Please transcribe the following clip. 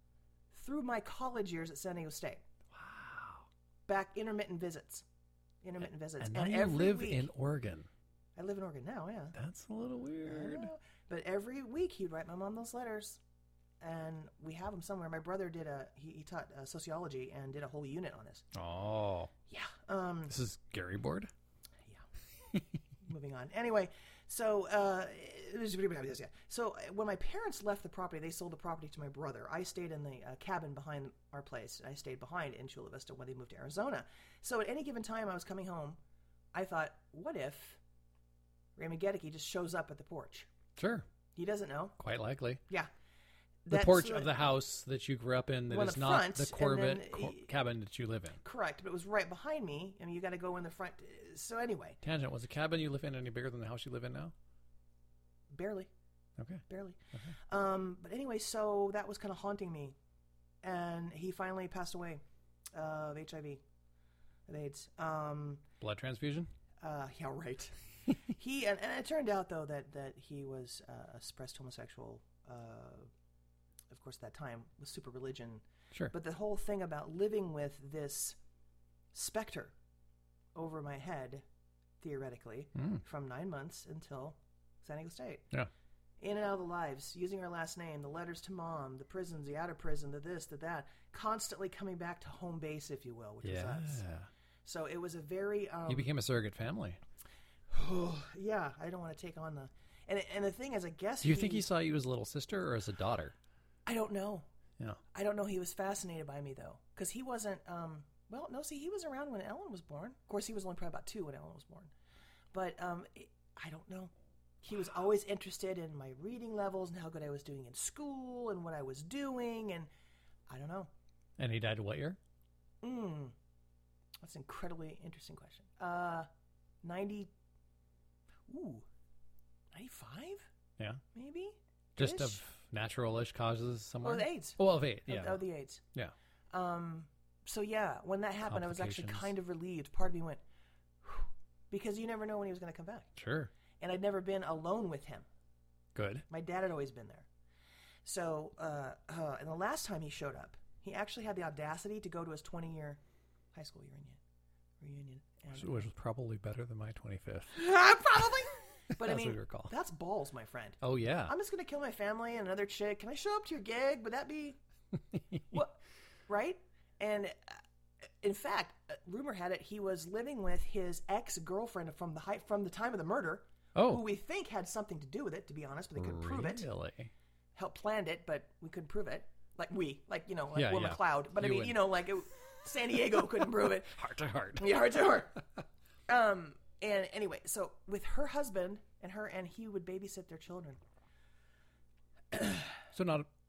through my college years at San Diego State. wow Back intermittent visits, intermittent visits, And now you every live week- in Oregon. I live in Oregon now. Yeah. That's a little I weird. know. But every week he'd write my mom those letters, and we have them somewhere. My brother did a he, he taught uh, sociology and did a whole unit on this. Oh, Yeah. Um. this is Gary board. moving on. Anyway, so uh, it was pretty bad, yeah. So uh, when my parents left the property, they sold the property to my brother. I stayed in the uh, cabin behind our place. I stayed behind in Chula Vista when they moved to Arizona. So at any given time, I was coming home. I thought, what if Raymond Gedeke just shows up at the porch? Sure, He doesn't know. quite likely. Yeah. The That's porch what- of the house that you grew up in that Well, is the not front, the and Corvette then cor- y- cabin that you live in. Correct, but it was right behind me. I mean, you got to go in the front. So anyway, Tangent, was the cabin you live in any bigger than the house you live in now? barely, Okay. barely. Um, but anyway, so that was kind of haunting me, and he finally passed away uh, of HIV, of AIDS. Um, Blood transfusion? uh, yeah, right. he and, and it turned out though that that he was uh, a suppressed homosexual. Uh, of course, at that time was super religion. Sure. But the whole thing about living with this specter over my head, theoretically, Mm. from nine months until San Diego State. Yeah. In and out of the lives, using our last name, the letters to mom, the prisons, the outer prison, the this, the that, constantly coming back to home base, if you will, which Yeah. was us. So it was a very. Um, you became a surrogate family. yeah, I don't want to take on the. And, and the thing is, I guess. Do you think he saw you as a little sister or as a daughter? I don't know. Yeah. I don't know. He was fascinated by me though, because he wasn't. Um, well, no, see, he was around when Ellen was born. Of course, he was only probably about two when Ellen was born, but um, it, I don't know. He was always interested in my reading levels and how good I was doing in school and what I was doing, and I don't know. And he died what year? Mm, that's an incredibly interesting question. Uh, ninety. Ooh, ninety-five Yeah. maybe. Just Ish? of naturalish causes somewhere. Oh, the AIDS. Oh, of eight. Of- Yeah. Of, the AIDS. yeah. Um, so yeah, when that happened, I was actually Complications. kind of relieved. Part of me went, "Whew," because you never know when he was going to come back, Sure. and I'd never been alone with him. Good. My dad had always been there. So, uh, uh, and the last time he showed up, he actually had the audacity to go to his 20-year high school reunion. Reunion. And- Ah, Which was probably better than my 25th. probably. But I That's mean, what we recall. that's balls, my friend. Oh, yeah. I'm just gonna kill my family and another chick. Can I show up to your gig? Would that be what? Right? And uh, in fact, uh, rumor had it he was living with his ex girlfriend from the high, from the time of the murder, who oh, we think had something to do with it. To be honest, but they couldn't prove it. really? Help planned it, but we couldn't prove it. Like we, like you know, like Yeah, Will yeah. McLeod. But You I mean, and- you know, like it, San Diego couldn't prove it. Heart to heart. Yeah, hard to her. Um, and anyway, so with her husband and her and he would babysit their children. So not